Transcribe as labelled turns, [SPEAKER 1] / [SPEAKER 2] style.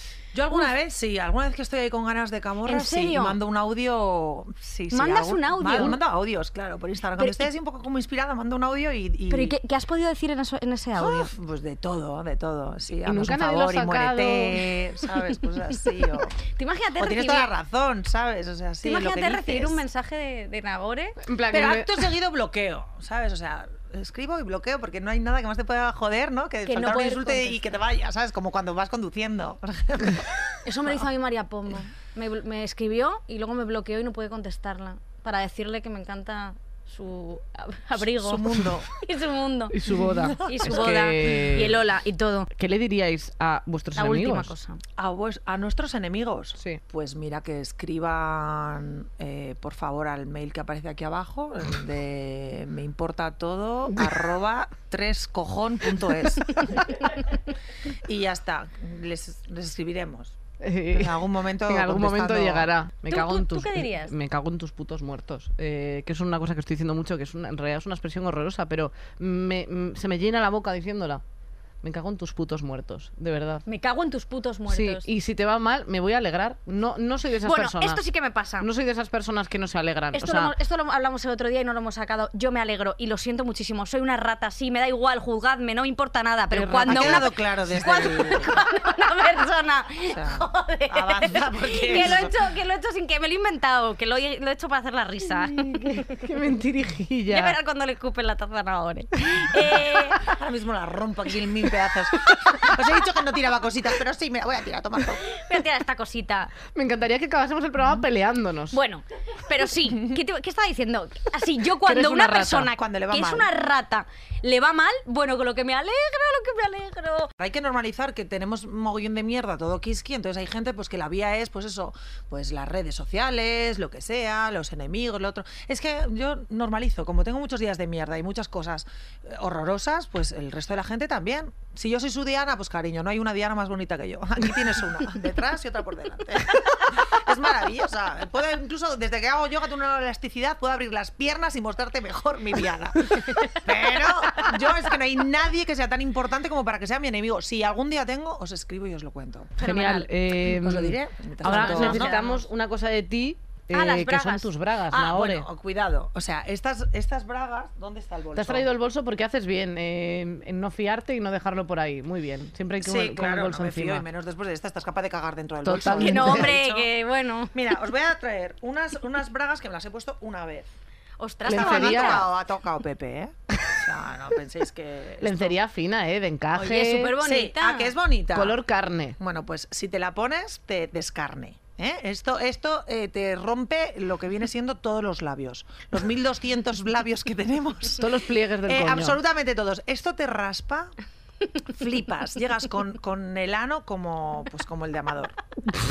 [SPEAKER 1] Yo alguna vez, sí, alguna vez que estoy ahí con ganas de camorra,
[SPEAKER 2] ¿En
[SPEAKER 1] sí,
[SPEAKER 2] serio?
[SPEAKER 1] mando un audio. Sí, sí,
[SPEAKER 2] ¿Mandas
[SPEAKER 1] algún-
[SPEAKER 2] un audio?
[SPEAKER 1] Mando, mando audios, claro, por Instagram. Cuando
[SPEAKER 2] Pero-
[SPEAKER 1] estoy así un poco como inspirada, mando un audio y. y-
[SPEAKER 2] ¿Pero ¿y qué, qué has podido decir en, eso- en ese audio?
[SPEAKER 3] Ah.
[SPEAKER 1] Uf, Pues de todo, de todo. Sí, haznos
[SPEAKER 3] nunca
[SPEAKER 1] un
[SPEAKER 3] nadie lo ha
[SPEAKER 1] favor y
[SPEAKER 3] sacado.
[SPEAKER 1] muérete, ¿sabes? Cosas así. O,
[SPEAKER 2] Te imagínate
[SPEAKER 1] o tienes
[SPEAKER 2] recibir,
[SPEAKER 1] toda la razón, ¿sabes? O sea,
[SPEAKER 2] te
[SPEAKER 1] sí. lo que
[SPEAKER 2] imagínate recibir
[SPEAKER 1] dices.
[SPEAKER 2] un mensaje de, de Nagore.
[SPEAKER 3] En plan,
[SPEAKER 1] Pero
[SPEAKER 3] que me-
[SPEAKER 1] acto seguido bloqueo, ¿sabes? O sea, escribo y bloqueo porque no hay nada que más te pueda joder, ¿no? Que,
[SPEAKER 2] Que no
[SPEAKER 1] faltar un
[SPEAKER 2] poder
[SPEAKER 1] insulte y
[SPEAKER 2] contestar.
[SPEAKER 1] que te vayas, ¿sabes? Como cuando vas conduciendo. por ejemplo.
[SPEAKER 2] Eso me lo hizo a mí María Pombo. Me, bl- me escribió y luego me bloqueó y no pude contestarla para decirle que me encanta su ab- abrigo.
[SPEAKER 1] Su mundo.
[SPEAKER 2] y su mundo.
[SPEAKER 3] Y su boda.
[SPEAKER 2] Y su
[SPEAKER 3] Es
[SPEAKER 2] boda.
[SPEAKER 3] que-
[SPEAKER 2] Y el hola y todo.
[SPEAKER 3] ¿Qué le diríais a vuestros
[SPEAKER 2] La
[SPEAKER 3] amigos?
[SPEAKER 2] última cosa.
[SPEAKER 1] A, vues- a nuestros enemigos.
[SPEAKER 3] Sí.
[SPEAKER 1] Pues mira, que escriban, eh, por favor, al mail que aparece aquí abajo, el de me importa todo, arroba trescojón.es. y ya está, les, les escribiremos.
[SPEAKER 3] Eh,
[SPEAKER 1] En algún momento.
[SPEAKER 3] En algún momento
[SPEAKER 1] contestando-
[SPEAKER 3] llegará. Me
[SPEAKER 2] ¿Tú-
[SPEAKER 3] cago
[SPEAKER 2] tú-
[SPEAKER 3] en
[SPEAKER 2] tú
[SPEAKER 3] tus,
[SPEAKER 2] qué dirías?
[SPEAKER 3] Me cago en tus putos muertos. Eh, que es una cosa que estoy diciendo mucho, que es una- en realidad es una expresión horrorosa, pero me- m- se me llena la boca diciéndola. Me cago en tus putos muertos, de verdad.
[SPEAKER 2] Me cago en tus putos muertos.
[SPEAKER 3] Sí, y si te va mal, me voy a alegrar. No, no soy de esas
[SPEAKER 2] bueno,
[SPEAKER 3] personas.
[SPEAKER 2] esto sí que me pasa.
[SPEAKER 3] No soy de esas personas que no se alegran.
[SPEAKER 2] Esto,
[SPEAKER 3] o sea,
[SPEAKER 2] lo, hemos- esto lo hablamos el otro día y no lo hemos sacado. Yo me alegro y lo siento muchísimo. Soy una rata, sí, me da igual, juzgadme, no me importa nada.
[SPEAKER 3] Es
[SPEAKER 2] Pero
[SPEAKER 3] rata.
[SPEAKER 1] Ha
[SPEAKER 2] cuando una,
[SPEAKER 1] quedado claro desde el-
[SPEAKER 2] una persona.
[SPEAKER 1] sea,
[SPEAKER 2] joder,
[SPEAKER 1] avanza, porque
[SPEAKER 2] que, lo he
[SPEAKER 1] eso-
[SPEAKER 2] hecho, que lo he hecho sin que me lo he inventado, que lo he, lo he hecho para hacer la risa.
[SPEAKER 3] qué mentirijilla.
[SPEAKER 2] Ya verás cuando le escupen la taza ahora. Eh,
[SPEAKER 1] Ahora mismo la rompo aquí en mil pedazos. Os he dicho que no tiraba cositas, pero sí, me la voy a tirar, toma.
[SPEAKER 2] voy a tirar esta cosita.
[SPEAKER 3] Me encantaría que acabásemos el programa peleándonos.
[SPEAKER 2] Bueno, pero sí, ¿qué, te- qué estaba diciendo? Así, yo cuando
[SPEAKER 3] eres
[SPEAKER 2] una,
[SPEAKER 3] una rata,
[SPEAKER 2] persona
[SPEAKER 1] cuando le va
[SPEAKER 2] que es
[SPEAKER 1] mal.
[SPEAKER 2] una rata le va mal, bueno, con lo que me alegro, lo que me alegro.
[SPEAKER 1] Hay que normalizar que tenemos mogollón de mierda, todo kiski, entonces hay gente pues que la vía es, pues eso, pues las redes sociales, lo que sea, los enemigos, lo otro. Es que yo normalizo, como tengo muchos días de mierda y muchas cosas eh, horrorosas, pues el resto de la gente también. Si yo soy su Diana, pues cariño, no hay una Diana más bonita que yo. Aquí tienes una, detrás y otra por delante. Es maravillosa. Puedo, incluso desde que hago yoga, tengo una elasticidad, puedo abrir las piernas y mostrarte mejor mi Diana. Pero yo es que no hay nadie que sea tan importante como para que sea mi enemigo. Si algún día tengo, os escribo y os lo cuento.
[SPEAKER 3] Genial.
[SPEAKER 2] Fenomenal.
[SPEAKER 3] eh,
[SPEAKER 1] Os lo diré. Mientras
[SPEAKER 3] Ahora
[SPEAKER 1] tanto-
[SPEAKER 3] necesitamos una cosa de ti.
[SPEAKER 2] Ah, las
[SPEAKER 3] eh, que son
[SPEAKER 2] bragas.
[SPEAKER 3] tus bragas,
[SPEAKER 1] Ah,
[SPEAKER 3] Nahore.
[SPEAKER 1] bueno, cuidado. O sea, estas, estas bragas, ¿dónde está el bolso?
[SPEAKER 3] Te has traído el bolso porque haces bien eh, en no fiarte y no dejarlo por ahí. Muy bien. Siempre hay que
[SPEAKER 1] Sí,
[SPEAKER 3] con el
[SPEAKER 1] claro,
[SPEAKER 3] bolso
[SPEAKER 1] no me fío,
[SPEAKER 3] encima.
[SPEAKER 1] y menos después de esta, estás capaz de cagar dentro del bolso.
[SPEAKER 3] Totalmente.
[SPEAKER 2] Que no,
[SPEAKER 1] De
[SPEAKER 2] hombre,
[SPEAKER 1] hecho,
[SPEAKER 2] que bueno.
[SPEAKER 1] Mira, os voy a traer unas, unas bragas que me las he puesto una vez.
[SPEAKER 2] Ostras,
[SPEAKER 3] Le
[SPEAKER 1] Esta
[SPEAKER 2] tan
[SPEAKER 1] me
[SPEAKER 3] Lencería.
[SPEAKER 1] Ha
[SPEAKER 2] bonita.
[SPEAKER 1] tocado, ha tocado Pepe, ¿eh? O sea, no penséis que... esto-
[SPEAKER 3] Lencería fina, ¿eh? De encaje.
[SPEAKER 2] Oye, súper
[SPEAKER 1] Sí,
[SPEAKER 2] bonita.
[SPEAKER 1] ah, que es bonita.
[SPEAKER 3] Color carne.
[SPEAKER 1] Bueno, pues si te la pones, te descarne. ¿eh? Esto, esto eh, te rompe lo que viene siendo todos los labios. Los 1200 labios que tenemos.
[SPEAKER 3] Todos los pliegues del
[SPEAKER 1] Eh,
[SPEAKER 3] coño.
[SPEAKER 1] absolutamente todos. Esto te raspa, flipas. Llegas con, con el ano como, pues como el de Amador.